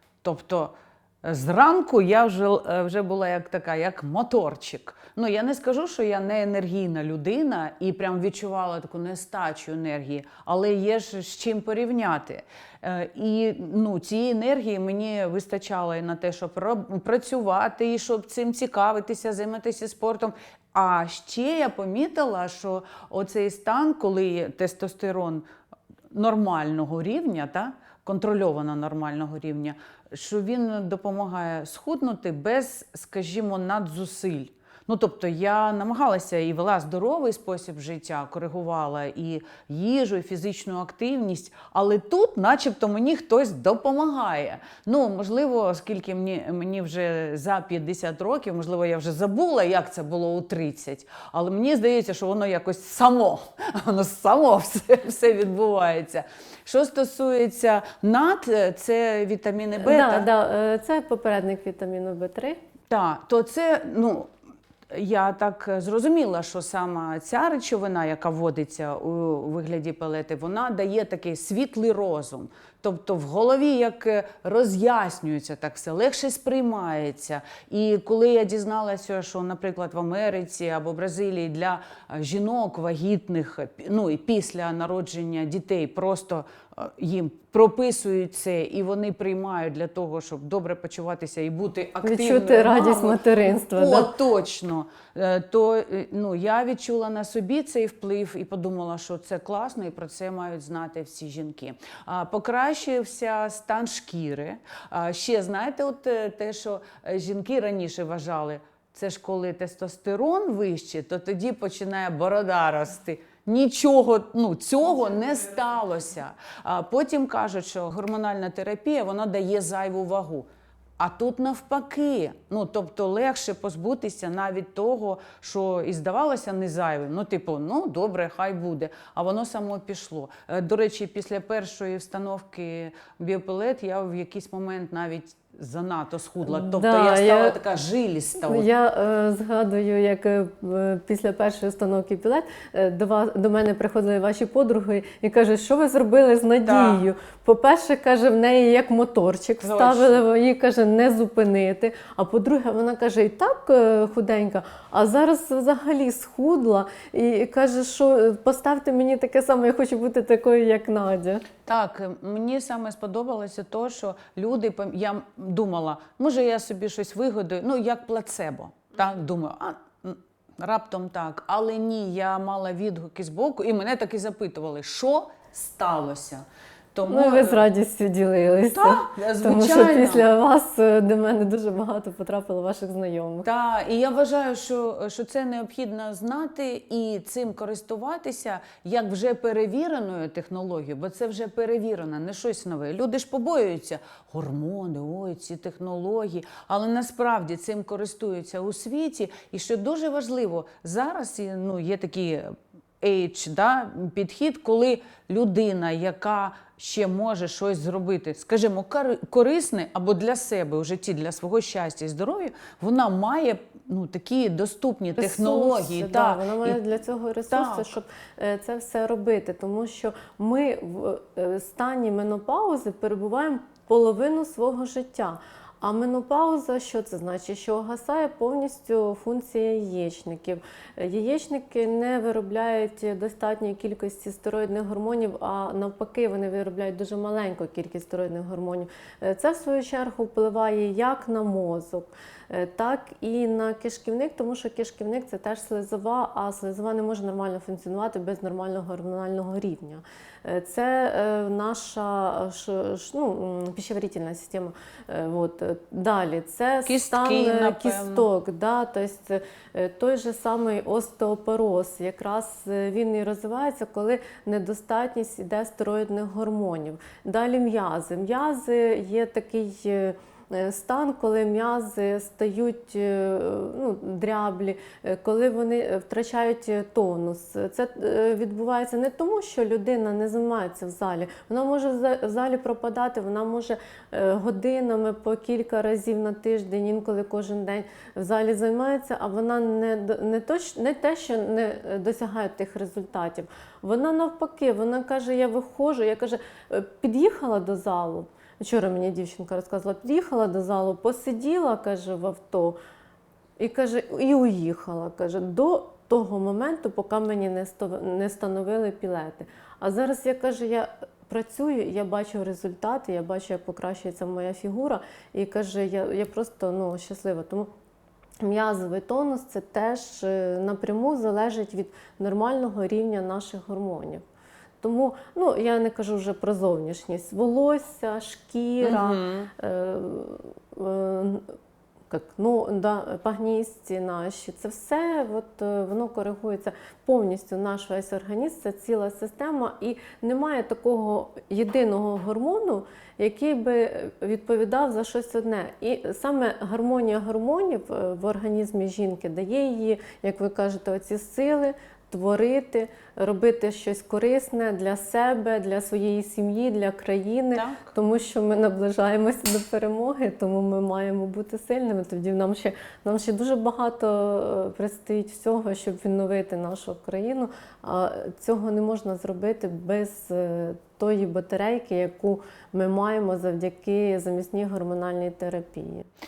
Тобто зранку я вже, е, вже була як така, як моторчик. Ну, я не скажу, що я не енергійна людина і прям відчувала таку нестачу енергії, але є ж з чим порівняти. Е, І ну, цієї енергії мені вистачало і на те, щоб працювати, і щоб цим цікавитися, займатися спортом. А ще я помітила, що оцей стан, коли тестостерон нормального рівня, та, контрольовано нормального рівня, що він допомагає схуднути без, скажімо, надзусиль. Ну тобто я намагалася і вела здоровий спосіб життя, коригувала і їжу, і фізичну активність, але тут, начебто, мені хтось допомагає. Ну, можливо, оскільки мені, мені вже за 50 років, можливо, я вже забула, як це було у 30, але мені здається, що воно якось само, воно само все, все відбувається. Що стосується нат, це вітаміни бета. Да, да, е, це попередник вітаміну В3. Так, то це, ну. Я так е, зрозуміла, що саме ця речовина, яка вводиться у вигляді пелети, вона дає такий світлий розум. Тобто в голові як е, роз'яснюється так все, легше сприймається. І коли я дізналася, що, наприклад, в Америці або Бразилії для е, жінок вагітних, ну і після народження дітей просто їм прописують це, і вони приймають для того, щоб добре почуватися і бути активною. Відчути радість материнства. О, да? точно. Е, То е, ну, я відчула на собі цей вплив і подумала, що це класно, і про це мають знати всі жінки. Покращився стан шкіри. А, Ще знаєте, от е, те, що е, жінки раніше вважали, це ж коли тестостерон вище, то тоді починає борода рости. Нічого ну, цього не сталося. А потім кажуть, що гормональна терапія вона дає зайву вагу. А тут навпаки, ну тобто легше позбутися навіть того, що і здавалося не зайвим. Ну, типу, ну добре, хай буде. А воно само пішло. Е, До речі, після першої встановки біопелет я в якийсь момент навіть занадто схудла. Тобто Да, я стала я- така жиліста. от. Я е, згадую, як е, після першої установки пілет е, до вас до мене приходили ваші подруги і кажуть, що ви зробили з Надією. По-перше, каже, в неї як моторчик вставили, її каже, не зупинити. А по-друге, вона каже, і так е, худенька, а зараз взагалі схудла. І, і каже, що е, поставте мені таке саме, я хочу бути такою, як Надя. Так, е, мені саме сподобалося то, що люди я думала, може я собі щось вигодую, ну як плацебо. Так думаю, а раптом так. Але ні, я мала відгуки з боку, і мене так і запитували, що сталося. Тому Ну, ви з радістю ділилися. Так, Тому що після вас е, до мене дуже багато потрапило ваших знайомих. Так, і я вважаю, що, що це необхідно знати і цим користуватися як вже перевіреною технологією, бо це вже перевірено, не щось нове. Люди ж побоюються гормони, ой, ці технології, але насправді цим користуються у світі. І що дуже важливо, зараз ну, є такі age, да, підхід, коли людина, яка ще може щось зробити, скажімо, кори- корисне або для себе у житті, для свого щастя і здоров'я, вона має ну, такі доступні. Ресурси, технології. да, вона і має для цього ресурси, Так. щоб е, це все робити. Тому що ми в е, стані менопаузи перебуваємо половину свого життя. А менопауза, що це значить? Що гасає повністю функція яєчників. Яєчники не виробляють достатньої кількості стероїдних гормонів, а навпаки, вони виробляють дуже маленьку кількість стероїдних гормонів. Е, Це в свою чергу впливає як на мозок, е, так і на кишківник, тому що кишківник це теж слизова, а слизова не може нормально функціонувати без нормального гормонального рівня. Е, Це наша ну, пищеварительна система. От. Далі це Кістки, стан е, напевно. кісток. Да? Тобто, е, той же самий остеопороз, якраз е, він і розвивається, коли недостатність іде стероїдних гормонів. Далі м'язи. М'язи є такий. Е, Стан, коли м'язи стають е, ну, дряблі, е, коли вони втрачають тонус. Це відбувається не тому, що людина не займається в залі. Вона може в за- залі пропадати, вона може годинами по кілька разів на тиждень, інколи кожен день в залі займається, а вона не, не, точ, не те, що не досягає тих результатів. Вона навпаки, вона каже: я виходжу, я каже, «Е, під'їхала до залу. Вчора мені дівчинка розказувала, під'їхала до залу, посиділа, каже, в авто, і каже, і уїхала. Каже, до того моменту, поки мені не не встановили пілети. А зараз я каже, я працюю, я бачу результати, я бачу, як покращується моя фігура, і каже, я, я просто ну, щаслива. Тому м'язовий тонус це теж е, напряму залежить від нормального рівня наших гормонів. Тому ну, я не кажу вже про зовнішність, волосся, шкіра, Мгм. е, е, як ну, да, пагністі наші, це все от, е, воно коригується повністю. Наш весь організм це ціла система, і немає такого єдиного гормону, який би відповідав за щось одне. І саме гармонія гормонів е, в організмі жінки дає її, як ви кажете, оці сили. Творити, робити щось корисне для себе, для своєї сім'ї, для країни, Так. тому що ми наближаємося до перемоги, тому ми маємо бути сильними. Тоді нам ще нам ще дуже багато е, предстоїть всього, щоб відновити нашу країну. А цього не можна зробити без е, тої батарейки, яку ми маємо завдяки замісній гормональній терапії.